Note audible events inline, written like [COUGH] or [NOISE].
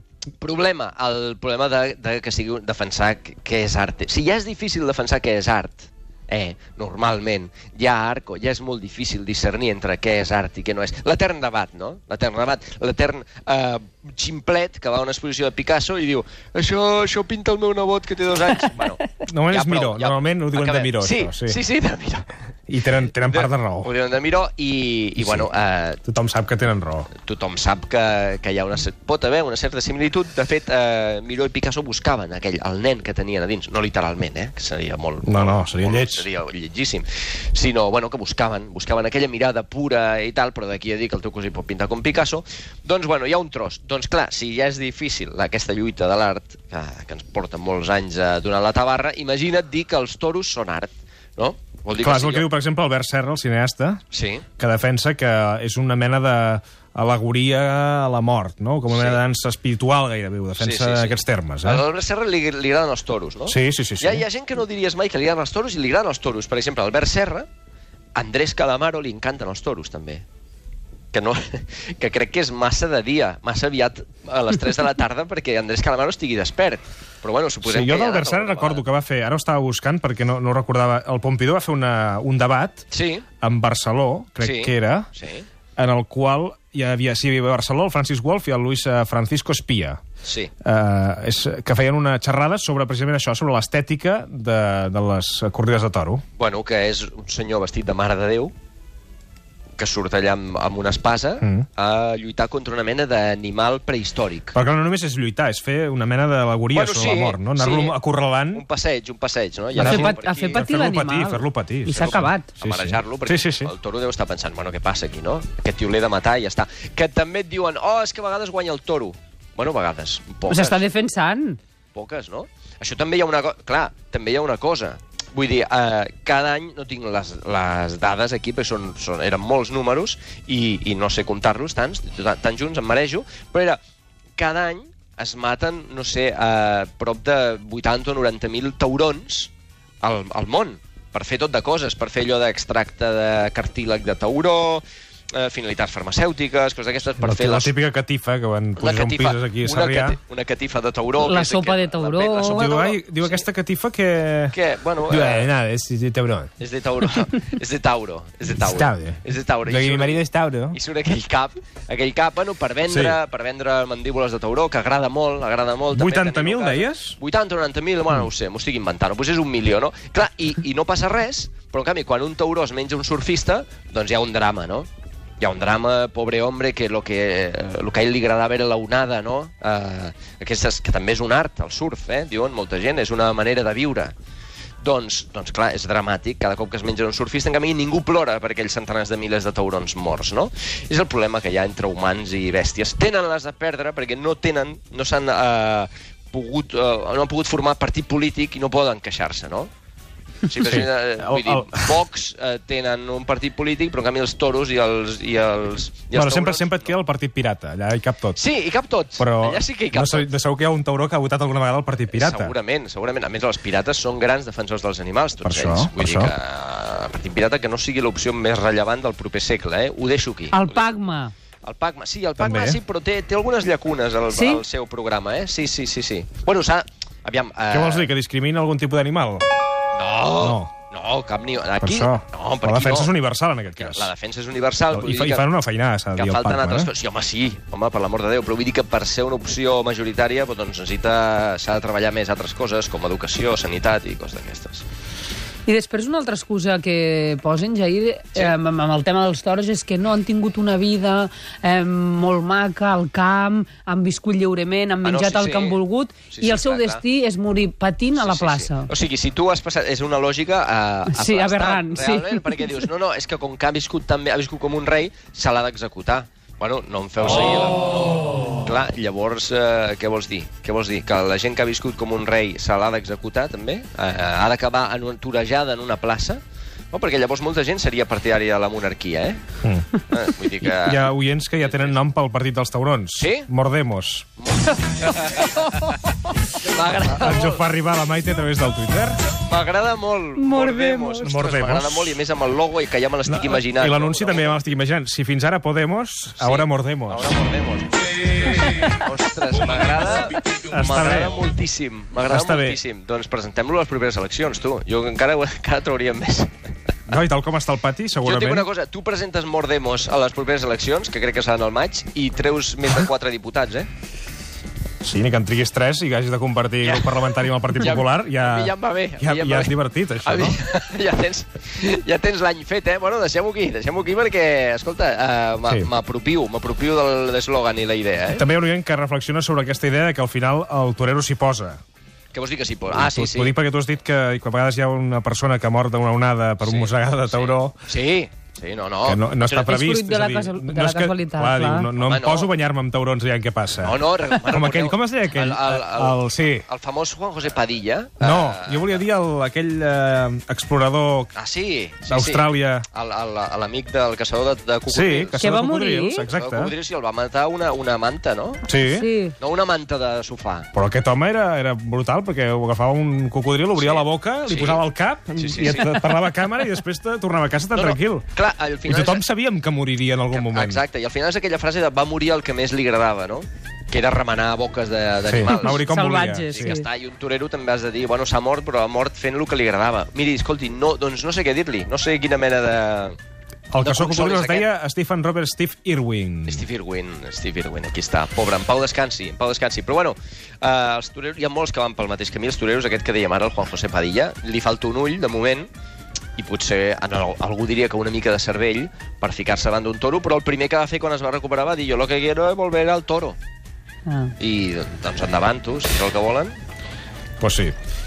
problema, el problema de, de que sigui un- defensar què és art. Si ja és difícil defensar què és art, Eh, normalment. Ja a Arco ja és molt difícil discernir entre què és art i què no és. L'etern debat, no? L'etern debat, l'etern eh, ximplet que va a una exposició de Picasso i diu això, això pinta el meu nebot que té dos anys. bueno, Normalment és Miró, normalment ho diuen de Acabem. Miró, Sí, això, sí. sí, sí, sí de Miró. I tenen, tenen part de raó. Ho diuen de Miró i, Sí. i bueno, eh, Tothom sap que tenen raó. tothom sap que, que hi ha una, cer- pot haver una certa similitud. De fet, eh, Miró i Picasso buscaven aquell, el nen que tenien a dins, no literalment, eh, que seria molt... No, no, seria molt- lleig. Seria lletgíssim. Sinó, bueno, que buscaven, buscaven aquella mirada pura i tal, però d'aquí a dir que el teu cosí pot pintar com Picasso, doncs, bueno, hi ha un tros. Doncs, clar, si ja és difícil aquesta lluita de l'art, que, que ens porta molts anys a donar la tabarra, imagina't dir que els toros són art, no? Vol dir Clar, és el si que jo- diu, per exemple, Albert Serra, el cineasta, Sí, que defensa que és una mena de al·legoria a la mort, no? Com una Sí. mena de dansa espiritual gairebé, ho defensa sí, sí, sí. aquests termes. A Eh? l'Albert Serra li, li agraden els toros, no? Sí, sí, sí, sí. Hi ha, hi ha gent que no diries mai que li agraden els toros i li agraden els toros. Per exemple, a Albert Serra, a Andrés Calamaro li encanten els toros, també. Que, no, [LAUGHS] que crec que és massa de dia, massa aviat a les 3 de la tarda perquè Andrés Calamaro estigui despert. Però bueno, Sí, suposem jo que hi ha d'Albert Serra alguna recordo vegada. que va fer... Ara ho estava buscant perquè no, no ho recordava. El Pompidou va fer una, un debat Sí, en Barceló, crec Sí. que era, sí, en el qual hi havia, sí, hi havia Barceló, el Francis Wolf i el Luis eh, Francisco Espia. sí. eh, és, que feien una xerrada sobre precisament això, sobre l'estètica de, de les corrides de toro. Bueno, que és un senyor vestit de mare de Déu que surt allà amb, amb una espasa Mm. a lluitar contra una mena d'animal prehistòric. Perquè no només és lluitar, és fer una mena d'alegoria sobre la mort, no? Anar-lo acorralant... Un passeig, un passeig, no? I A fer, anar-lo pat, per a aquí, fer patir Fer-lo l'animal. patir, fer-lo patir, I s'ha fer-lo acabat. patir. a marejar-lo, perquè Sí, sí, sí. el toro deu estar pensant, bueno, què passa aquí, no? Aquest tio l'he de matar i ja està. Que també et diuen, oh, és que a vegades guanya el toro. Bueno, a vegades, eh? poques, S'està defensant. poques, no? Això també hi ha una cosa... Clar, també hi ha una cosa. Vull dir, eh, cada any no tinc les, les dades aquí, perquè són, són, eren molts números i, i no sé comptar-los tants, tan junts em marejo, però era cada any es maten, no sé, eh, prop de 80 o 90.000 taurons al, al món, per fer tot de coses, per fer allò d'extracte de cartílag de tauró, eh, finalitats farmacèutiques, coses d'aquestes, per la, fer la les típica catifa que van posar un pis aquí a una, Sarrià. cati- una catifa de tauró. La que és sopa de aquella- tauró. la- la sopa de Diu, tauró. ai, diu Sí. aquesta catifa que... Que, bueno, Diu, eh, eh, nada, es de Taurón. és de tauró. és de tauro. És de tauro. Tauro. És de tauro. Lo que I mi surt- marido es Tauro. i surt aquell cap, aquell cap, bueno, per Sí. vendre, sí. per vendre mandíbules de tauró, que agrada molt, agrada molt. també 80.000 tenim un cas- deies? 80 o 90.000, bueno, no ho sé, m'ho estic inventant, potser és un milió, no? Clar, i, i no passa res, però en canvi, quan un tauró es menja un surfista, doncs hi ha un drama, no? Hi ha un drama, pobre hombre, que lo que, eh, lo que a ell li agradava era la onada, no? Eh, aquestes, que també és un art, el surf, eh? Diuen molta gent, és una manera de viure. Doncs, doncs clar, és dramàtic, cada cop que es menja un surfista, en canvi ningú plora per aquells centenars de milers de taurons morts, no? És el problema que hi ha entre humans i bèsties. Tenen les de perdre perquè no tenen, no s'han eh, pogut, eh, no han pogut formar partit polític i no poden queixar-se, no? O sigui, Sí. sí. eh, vull dir, El- el- Vox eh, tenen un partit polític, però en canvi els toros i els... I els, i els Bueno, sempre, taurons sempre et no. queda el partit pirata, allà hi cap tot. Sí, hi cap tot. Però Allà sí que hi no cap sé, tot. de segur que hi ha un tauró que ha votat alguna vegada el partit pirata. Segurament, segurament. A més, els pirates són grans defensors dels animals, tots Per això, ells. per Vull dir això. que el partit pirata que no sigui l'opció més rellevant del proper segle, eh? Ho deixo aquí. El Pagma. El Pacma, sí, el També. Pacma sí, però té, té algunes llacunes al, Sí? al seu programa, eh? Sí, sí, sí, sí. Bueno, s'ha... Aviam... Eh... Què vols dir, que discrimina algun tipus d'animal? No, no, cap ni... Per Aquí... això. No, per la aquí defensa no. és universal, en aquest cas. La defensa és universal. vull I, fa, dir I fan una feinada, s'ha de que dir, el falten Pacma. altres Eh? coses. Sí, home, sí, home, per l'amor de Déu, però vull dir que per ser una opció majoritària doncs, necessita s'ha de treballar més altres coses, com educació, sanitat i coses d'aquestes. I després una altra excusa que posen, Jair, Sí. eh, amb, amb el tema dels toros, és que no han tingut una vida eh, molt maca al camp, han viscut lliurement, han Ah, no, menjat sí, el sí. que han volgut, Sí, i sí, el seu clar, clar. destí és morir patint a la plaça. Sí, sí. O sigui, si tu has passat... És una lògica eh, Sí, aplastant, aberrant, sí. realment, perquè dius, no, no, és que com que ha viscut, també, ha viscut com un rei, se l'ha d'executar. Bueno, no em feu seguir la... Oh! Clar, llavors, eh, què vols dir? Què vols dir? Que la gent que ha viscut com un rei se l'ha d'executar, també? Eh, ha d'acabar aturejada en una plaça? No, perquè llavors molta gent seria partidària de la monarquia, eh? Mm. eh vull dir que... Hi ha oients que ja tenen nom pel partit dels taurons. Sí? Mordemos. M'agrada Ens ho molt. fa arribar la Maite a través del Twitter. M'agrada molt. Mordemos. Ostres, Mordemos. M'agrada molt, i a més amb el logo i que ja me l'estic imaginant. I l'anunci també me l'estic imaginant. Si fins ara Podemos, sí. ara Mordemos. Ahora mordemos. Ostres, m'agrada... M'agrada bé. moltíssim. M'agrada Està bé. moltíssim. Doncs presentem-lo a les properes eleccions, tu. Jo encara, encara trauria més. Noi, tal com està el pati, Jo segurament... tinc una cosa. Tu presentes Mordemos a les properes eleccions, que crec que seran al maig, i treus més de quatre diputats, eh? Sí, ni que en triguis tres i que hagis de compartir ja. Ja. grup parlamentari amb el Partit Popular, ja, a mi ja em va bé. a mi ja, em va ja bé. és divertit, A això, mi, no? [LAUGHS] ja tens, ja tens l'any fet, eh? Bueno, deixem-ho aquí, deixem-ho aquí perquè, escolta, eh, m'a- Sí. m'apropio, m'apropio del de l'eslògan i la idea, eh? També hi ha un oient que reflexiona sobre aquesta idea de que al final el torero s'hi posa. Què vols dir que sí? Pol? Ah, sí, sí. T'ho dic perquè tu has dit que, que a vegades hi ha una persona que mor d'una onada per sí. Sí, un mossegada de tauró Sí, sí, no, Oh, no. que no, no està Però és fruit previst. de la és a dir, casual- no de la és que- casualitat, clar, clar. Diu, no, no Home, em no. poso a banyar-me amb taurons i què passa. No, [LAUGHS] no, re- Ah. Com aquell, com es deia aquell? El, el, el, El- sí. el famós Juan José Padilla. No, Eh, jo volia dir el, aquell eh, explorador Ah, sí, sí, d'Austràlia. Sí. El- el- L'amic del caçador de, de Sí, cocodrils. que Que va de cocodrils, morir? El exacte. cocodrils sí, el va matar una, una manta, no? Sí. sí. Sí. No una manta de sofà. Però aquest home era, era brutal, perquè ho agafava un cocodril, obria Sí. la boca, li Sí. posava el cap, Sí, sí, i et sí. parlava a càmera, i després te tornava a casa tan No, no, tranquil. clar, al final I tothom és- sabíem que moriria en algun moment. Exacte, i al final és aquella frase de va morir el que més li agradava, no? Que era remenar boques de- Sí, d'animals. va morir com volia. Salvatges, Sí. Que sí. està, I un torero també has de dir, bueno, s'ha mort, però ha mort fent el que li agradava. Miri, escolti, no, doncs no sé què dir-li, no sé quina mena El de... de caçó consol cocodril és es deia Stephen Robert Steve Irwin. Steve Irwin, Steve Irwin, aquí està. Pobre, en pau descansi, en pau descansi. Però bueno, eh, els toreros, hi ha molts que van pel mateix camí. Els toreros, aquest que dèiem ara, el Juan José Padilla, li falta un ull, de moment, i potser en el, algú diria que una mica de cervell per ficar-se davant d'un toro, però el primer que va fer quan es va recuperar va dir jo lo que quiero es volver al toro. Ah. I doncs endavant, tu, si és el que volen. Pues sí.